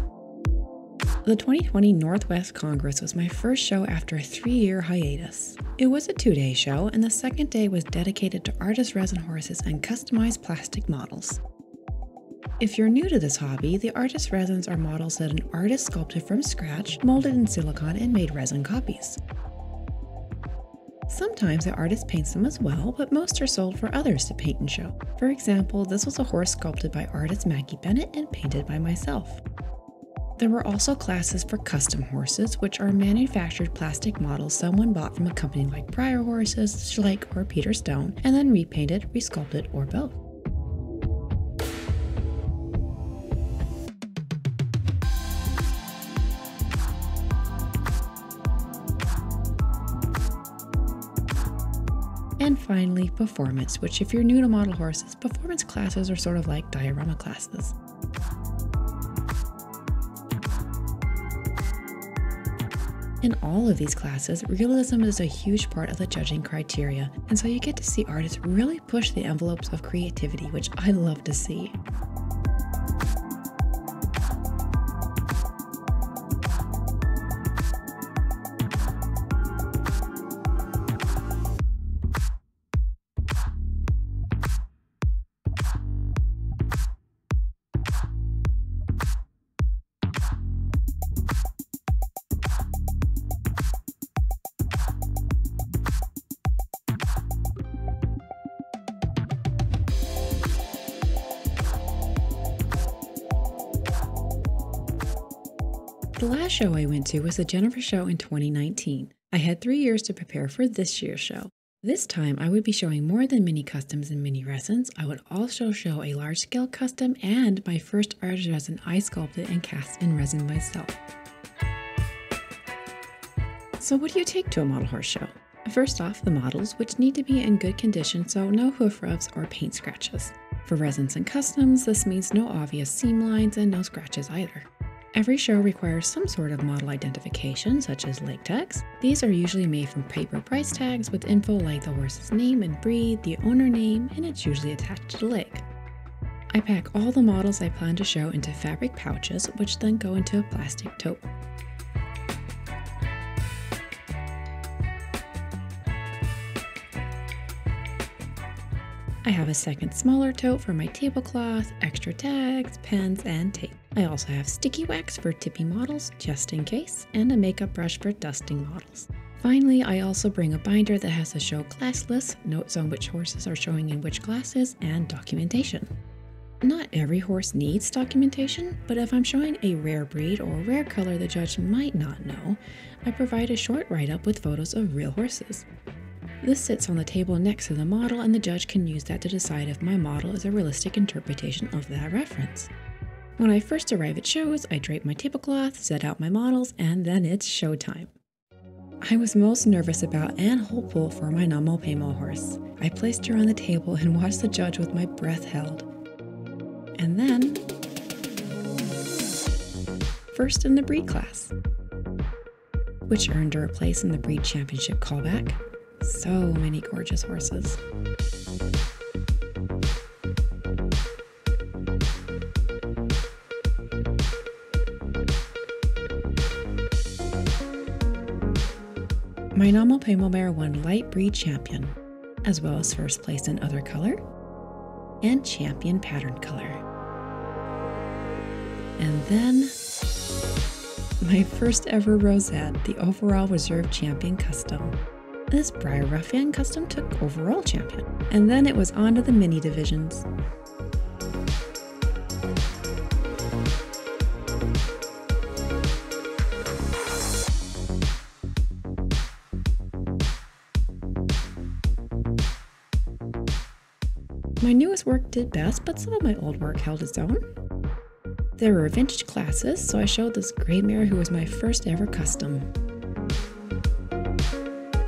The 2020 Northwest Congress was my first show after a three year hiatus. It was a two day show, and the second day was dedicated to artist resin horses and customized plastic models. If you're new to this hobby, the artist resins are models that an artist sculpted from scratch, molded in silicone, and made resin copies. Sometimes the artist paints them as well, but most are sold for others to paint and show. For example, this was a horse sculpted by artist Maggie Bennett and painted by myself. There were also classes for custom horses, which are manufactured plastic models someone bought from a company like Breyer Horses, Schleich, or Peter Stone, and then repainted, resculpted, or both. And finally, performance, which, if you're new to model horses, performance classes are sort of like diorama classes. In all of these classes, realism is a huge part of the judging criteria, and so you get to see artists really push the envelopes of creativity, which I love to see. The last show I went to was the Jennifer Show in 2019. I had three years to prepare for this year's show. This time, I would be showing more than mini customs and mini resins. I would also show a large scale custom and my first artist resin I sculpted and cast in resin myself. So, what do you take to a model horse show? First off, the models, which need to be in good condition so no hoof rubs or paint scratches. For resins and customs, this means no obvious seam lines and no scratches either. Every show requires some sort of model identification, such as leg tags. These are usually made from paper price tags with info like the horse's name and breed, the owner name, and it's usually attached to the leg. I pack all the models I plan to show into fabric pouches, which then go into a plastic tote. I have a second smaller tote for my tablecloth, extra tags, pens, and tape. I also have sticky wax for tippy models, just in case, and a makeup brush for dusting models. Finally, I also bring a binder that has a show class list, notes on which horses are showing in which classes, and documentation. Not every horse needs documentation, but if I'm showing a rare breed or rare color the judge might not know, I provide a short write up with photos of real horses. This sits on the table next to the model, and the judge can use that to decide if my model is a realistic interpretation of that reference. When I first arrive at shows, I drape my tablecloth, set out my models, and then it's showtime. I was most nervous about and hopeful for my Namo horse. I placed her on the table and watched the judge with my breath held. And then, first in the breed class, which earned her a place in the breed championship callback so many gorgeous horses. My NaMoPaiMo mare won Light Breed Champion, as well as first place in other color and champion pattern color. And then my first ever Rosette, the overall reserve champion custom. This Breyer Ruffian custom took overall champion. And then it was on to the mini divisions. My newest work did best, but some of my old work held its own. There were vintage classes, so I showed this gray mare who was my first ever custom.